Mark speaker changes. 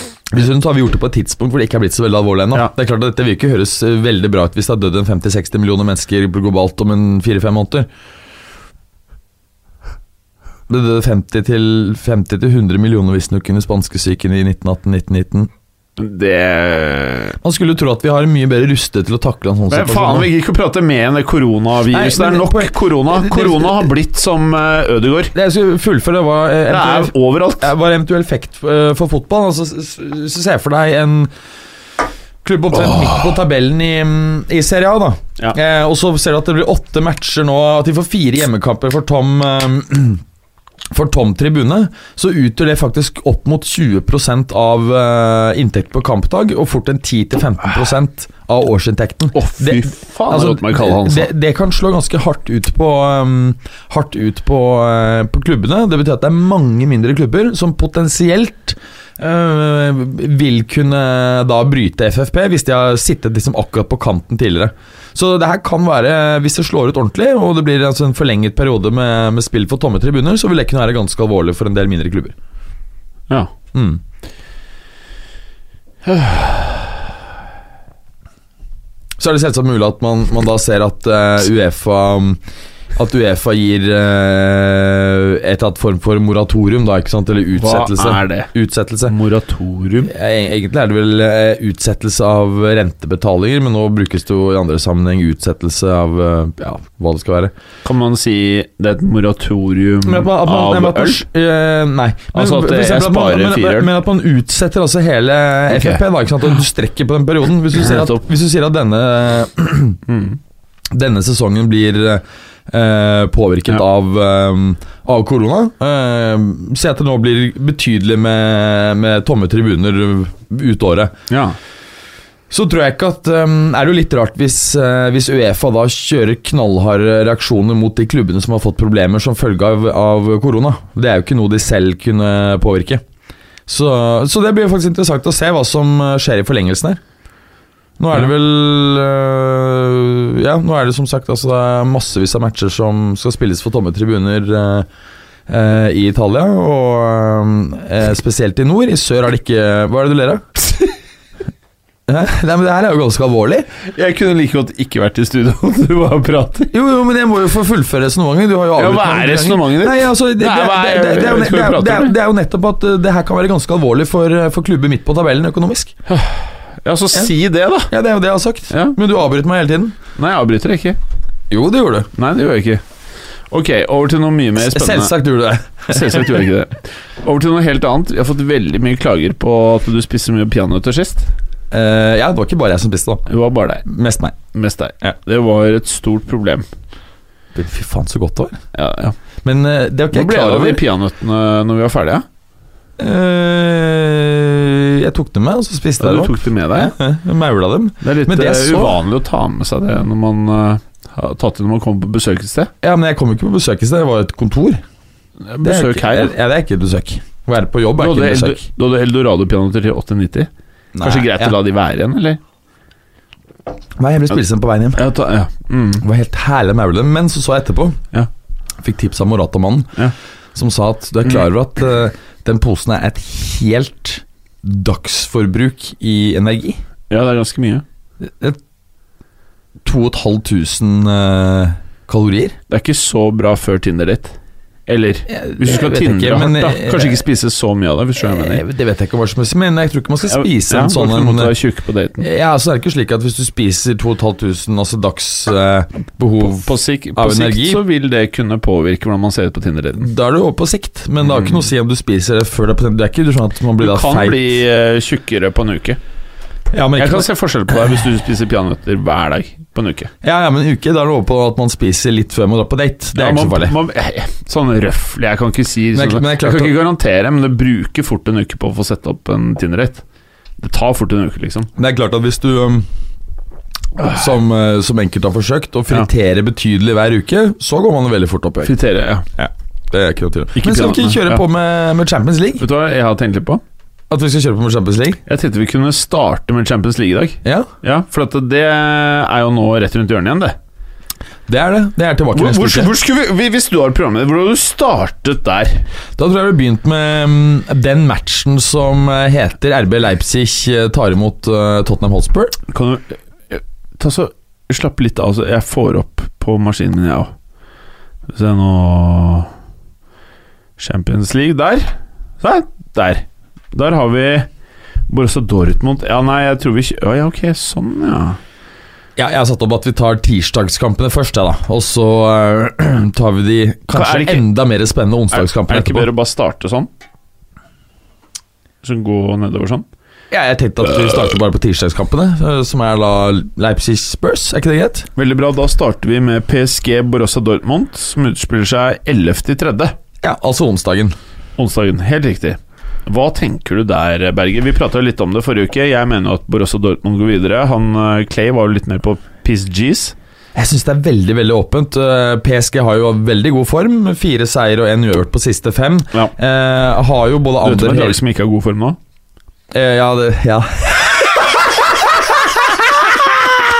Speaker 1: Dessuten så har vi gjort det på et tidspunkt hvor det ikke er blitt så veldig alvorlig ennå.
Speaker 2: Ja.
Speaker 1: Det er klart at Dette vil ikke høres eh, veldig bra ut hvis det har dødd en 50-60 millioner mennesker globalt om en 4-5 måneder. Det døde 50 til, 50 til 100 millioner visstnok under spanskesyken i 1918-1919.
Speaker 2: Det
Speaker 1: Man skulle jo tro at vi har mye bedre rustet til å takle en sånn
Speaker 2: Men faen, vi
Speaker 1: situasjon. nå.
Speaker 2: gidder ikke å prate mer enn det koronaviruset. Det
Speaker 1: Nei,
Speaker 2: er
Speaker 1: men-
Speaker 2: nok korona. Korona har blitt som eh, Ødegaard.
Speaker 1: Det jeg skulle fullføre, var eh,
Speaker 2: Det er
Speaker 1: eventuell-
Speaker 2: overalt.
Speaker 1: eh, var eventuell effekt eh, for fotball. Altså, s- s- så Se for deg en klubb omtrent midt på tabellen i, mm, i Serie A. da
Speaker 2: Ja.
Speaker 1: eh, Og så ser du at det blir åtte matcher nå, at de får fire hjemmekamper for tom eh, for tom tribune så utgjør det faktisk opp mot 20 av eh, inntekt på kampdag, og fort en 10-15 av årsinntekten.
Speaker 2: Å, fy
Speaker 1: Det-
Speaker 2: faen,
Speaker 1: Altså,
Speaker 2: altså, meg kalle han
Speaker 1: det,
Speaker 2: sånn.
Speaker 1: det kan slå ganske hardt ut på um, Hardt ut på, eh, på klubbene. Det betyr at det er mange mindre klubber som potensielt eh, vil kunne da bryte FFP, hvis de har sittet liksom akkurat på kanten tidligere. Så det her kan være, hvis det slår ut ordentlig, og det blir altså en forlenget periode med, med spill for tomme tribuner, så vil det kunne være ganske alvorlig for en del mindre klubber.
Speaker 2: Ja.
Speaker 1: Mm. Så er det selvsagt mulig at man, man da ser at eh, Uefa At Uefa gir eh, et eller annet form for moratorium, da, ikke sant? Eller
Speaker 2: Hva
Speaker 1: utsettelse.
Speaker 2: er det?
Speaker 1: Utsettelse.
Speaker 2: Moratorium.
Speaker 1: E- Egentlig er det vel eh, utsettelse av rentebetalinger, men nå brukes det jo i andre sammenheng utsettelse av eh, ja, hva det skal være.
Speaker 2: Kan man si det er et moratorium
Speaker 1: Men at man, at man, nei,
Speaker 2: av
Speaker 1: men at man,
Speaker 2: øl?
Speaker 1: eh, nei. Men,
Speaker 2: Altså at,
Speaker 1: for
Speaker 2: eh,
Speaker 1: eksempel
Speaker 2: jeg
Speaker 1: at man-
Speaker 2: sparer
Speaker 1: men-
Speaker 2: firehjul.
Speaker 1: Men at man utsetter altså hele
Speaker 2: Ok.
Speaker 1: FFP, da, ikke sant? og du strekker på den perioden. Hvis du sier at,
Speaker 2: Nettopp.
Speaker 1: hvis du sier at denne,
Speaker 2: Mm.
Speaker 1: denne sesongen blir eh, påvirket
Speaker 2: Ja.
Speaker 1: av, eh, av korona eh, Si at det nå blir betydelig med, med tomme tribuner ut året.
Speaker 2: Ja.
Speaker 1: Så tror jeg ikke at ehm, Er det jo litt rart hvis, eh, hvis Uefa da kjører knallharde reaksjoner mot de klubbene som har fått problemer som følge av, av korona. Det er jo ikke noe de selv kunne påvirke. Så, så det blir jo faktisk interessant å se hva som eh, skjer i forlengelsen her. Nå er det vel eh, Ja, nå er det som sagt altså, det er massevis av matcher som skal spilles for tomme tribuner. eh, eh, I Italia, og eh, spesielt i nord. I sør er det ikke Hva er det du ler av? Hæ? Nei, men Det her er jo ganske alvorlig.
Speaker 2: Jeg kunne like godt ikke vært i studio, du bare prater.
Speaker 1: Jo, jo, men jeg må jo få fullføre resonnementet. Du har jo
Speaker 2: Ja,
Speaker 1: avbrutt
Speaker 2: hva
Speaker 1: meg
Speaker 2: er
Speaker 1: noen
Speaker 2: resonnementet ditt?
Speaker 1: ganger. Nei, altså, det, det,
Speaker 2: Nei, hva er-
Speaker 1: det, det, det, er
Speaker 2: jeg
Speaker 1: jo
Speaker 2: vet
Speaker 1: nett-
Speaker 2: ikke
Speaker 1: det,
Speaker 2: hva
Speaker 1: er-
Speaker 2: du prater
Speaker 1: det, er-
Speaker 2: om.
Speaker 1: det er jo nettopp at uh, det her kan være ganske alvorlig for, uh, for klubber midt på tabellen økonomisk.
Speaker 2: Ja, så si det, da.
Speaker 1: Ja, Det er jo det jeg har sagt.
Speaker 2: Ja.
Speaker 1: Men du avbryter meg hele tiden.
Speaker 2: Nei, jeg avbryter ikke.
Speaker 1: Jo, det gjorde du.
Speaker 2: Nei, det gjør jeg ikke. Ok, over til noe mye mer spennende.
Speaker 1: Selvsagt gjorde du det.
Speaker 2: Selvsagt gjorde jeg ikke det. Over til noe helt annet. Vi har fått veldig mye klager på at du spiser mye peanøtter sist.
Speaker 1: Eh, ja, det var ikke bare jeg som spiste, da.
Speaker 2: Det var bare deg.
Speaker 1: Mest meg.
Speaker 2: Mest deg.
Speaker 1: Ja.
Speaker 2: Det var et stort problem.
Speaker 1: Fy faen, så godt det var.
Speaker 2: Ja, ja.
Speaker 1: Men eh, det var
Speaker 2: Hvor
Speaker 1: ikke jeg
Speaker 2: ble det
Speaker 1: klar
Speaker 2: av de
Speaker 1: over.
Speaker 2: peanøttene når vi var ferdige?
Speaker 1: Eh, jeg tok dem med, og så spiste
Speaker 2: Da
Speaker 1: jeg
Speaker 2: du
Speaker 1: dem.
Speaker 2: tok de med deg?
Speaker 1: Ja, jeg Maula dem.
Speaker 2: Det er litt
Speaker 1: Men det
Speaker 2: eh,
Speaker 1: så-
Speaker 2: uvanlig å ta med seg det når man eh, har tatt det når man kommer på besøk et sted.
Speaker 1: Ja, Men jeg kom jo ikke på besøk i sted, det var jo et kontor. Det er
Speaker 2: Besøk
Speaker 1: ikke,
Speaker 2: her.
Speaker 1: Ja, det er ikke et besøk. Å være på jobb
Speaker 2: Du
Speaker 1: er
Speaker 2: hadde,
Speaker 1: ikke et
Speaker 2: Eldo-
Speaker 1: besøk.
Speaker 2: du hadde eldorado-peanøtter til 8,90. Kanskje greit å la de være igjen, eller?
Speaker 1: Nei, jeg ble spillesend på veien hjem.
Speaker 2: Ja, ta, ja. Mm.
Speaker 1: Det var helt herlig maule, men så så jeg etterpå.
Speaker 2: Ja.
Speaker 1: Fikk tips av Morata-mannen,
Speaker 2: Ja.
Speaker 1: som sa at du er klar over at eh, den posen er et helt dagsforbruk i energi.
Speaker 2: ja, det er ganske mye.
Speaker 1: Det er 2500 eh, kalorier.
Speaker 2: Det er ikke så bra før Tinder-date. Eller Hvis du skal
Speaker 1: Jeg vet
Speaker 2: tindre
Speaker 1: ikke,
Speaker 2: hardt,
Speaker 1: men,
Speaker 2: da.
Speaker 1: eh,
Speaker 2: Kanskje ikke spise så mye av det. Hvis du skjønner hva jeg mener.
Speaker 1: eh, Det vet jeg ikke hva som helst, men jeg tror ikke man skal spise
Speaker 2: ja,
Speaker 1: en sånn
Speaker 2: Hvorfor måtte
Speaker 1: en-
Speaker 2: du være tjukk på daten?
Speaker 1: Ja, så er det ikke slik at hvis du spiser 2500 altså dags eh, behov
Speaker 2: På, sik på
Speaker 1: Av
Speaker 2: sikt
Speaker 1: energi.
Speaker 2: så vil det kunne påvirke hvordan man ser ut på Tinder-daten.
Speaker 1: Da er du over på sikt, men det har ikke noe å si om du spiser det før det er på Det er ikke sånn at man
Speaker 2: Du
Speaker 1: blir da
Speaker 2: kan
Speaker 1: feit.
Speaker 2: bli eh, tjukkere på en uke.
Speaker 1: ja, men
Speaker 2: Jeg
Speaker 1: ikke
Speaker 2: kan se forskjell på deg hvis du spiser peanøtter hver dag på en uke.
Speaker 1: ja, ja, men en uke, da er det over på at man spiser litt før man drar på date. Det
Speaker 2: Ja,
Speaker 1: er ikke
Speaker 2: man-
Speaker 1: så farlig.
Speaker 2: man- eh, Sånn røfflig, jeg kan ikke si
Speaker 1: Men jeg-
Speaker 2: sånn,
Speaker 1: men
Speaker 2: jeg,
Speaker 1: jeg klarte
Speaker 2: kan ikke garantere, men det bruker fort en uke på å få sette opp en Tinder-date. Det tar fort en uke, liksom.
Speaker 1: Men Det er klart at hvis du um, som, eh, som enkelte har forsøkt, å fritere betydelig hver uke, så går man veldig fort opp i vekt.
Speaker 2: Fritere, ja.
Speaker 1: Det er ikke noe tvil om.
Speaker 2: Ikke
Speaker 1: Men skal vi
Speaker 2: piratene,
Speaker 1: ikke kjøre
Speaker 2: ja.
Speaker 1: på med, med Champions League?
Speaker 2: Vet du hva jeg har tenkt litt på?
Speaker 1: At vi skal kjøre på med Champions League?
Speaker 2: Jeg tenkte vi kunne starte med Champions League i dag.
Speaker 1: Ja,
Speaker 2: Ja, For at det er jo nå rett rundt hjørnet igjen, det.
Speaker 1: det er det. Det er tilbake
Speaker 2: Hvor,
Speaker 1: neste
Speaker 2: hvor,
Speaker 1: uke.
Speaker 2: hvor skulle vi, hvis du har programmet, hvor hadde du startet der?
Speaker 1: Da tror jeg vi begynte med mm, den matchen som eh, heter RB Leipzig eh, tar imot eh, Tottenham Hotspur.
Speaker 2: Kan du eh, ta så, Slapp litt av, så jeg får opp på maskinen min, jeg òg. Se nå Champions League der. Der! Der, der har vi Borussia Dortmund Ja, nei, jeg tror vi ikke Å ja, ok, sånn, ja.
Speaker 1: Ja, jeg har satt opp at vi tar tirsdagskampene først, ja, da. Og så eh, tar vi de
Speaker 2: Er
Speaker 1: kanskje
Speaker 2: det ikke-
Speaker 1: enda mer
Speaker 2: Er,
Speaker 1: spennende
Speaker 2: er
Speaker 1: onsdagskampene
Speaker 2: det ikke
Speaker 1: etterpå.
Speaker 2: bedre å bare starte sånn? Så gå nedover sånn?
Speaker 1: Ja, jeg tenkte at vi starter bare på tirsdagskampene, eh, som er da Leipzig Spurs. Er ikke det greit?
Speaker 2: Veldig bra, da starter vi med PSG Borussia Dortmund, som utspiller seg 11.3.
Speaker 1: Ja, altså onsdagen.
Speaker 2: Onsdagen, helt riktig. Hva tenker du der, Berger? Vi prata litt om det forrige uke. Jeg mener jo at Borussia Dortmund går videre. Han eh, Clay var jo litt mer på PSGs.
Speaker 1: Jeg syns det er veldig veldig åpent. Eh, PSG har jo veldig god form. Fire seier og én uavgjort på siste fem.
Speaker 2: Ja.
Speaker 1: Eh, har jo både
Speaker 2: Du vet om et
Speaker 1: andre
Speaker 2: lag som ikke har god form nå?
Speaker 1: Eh, ja, det, ja.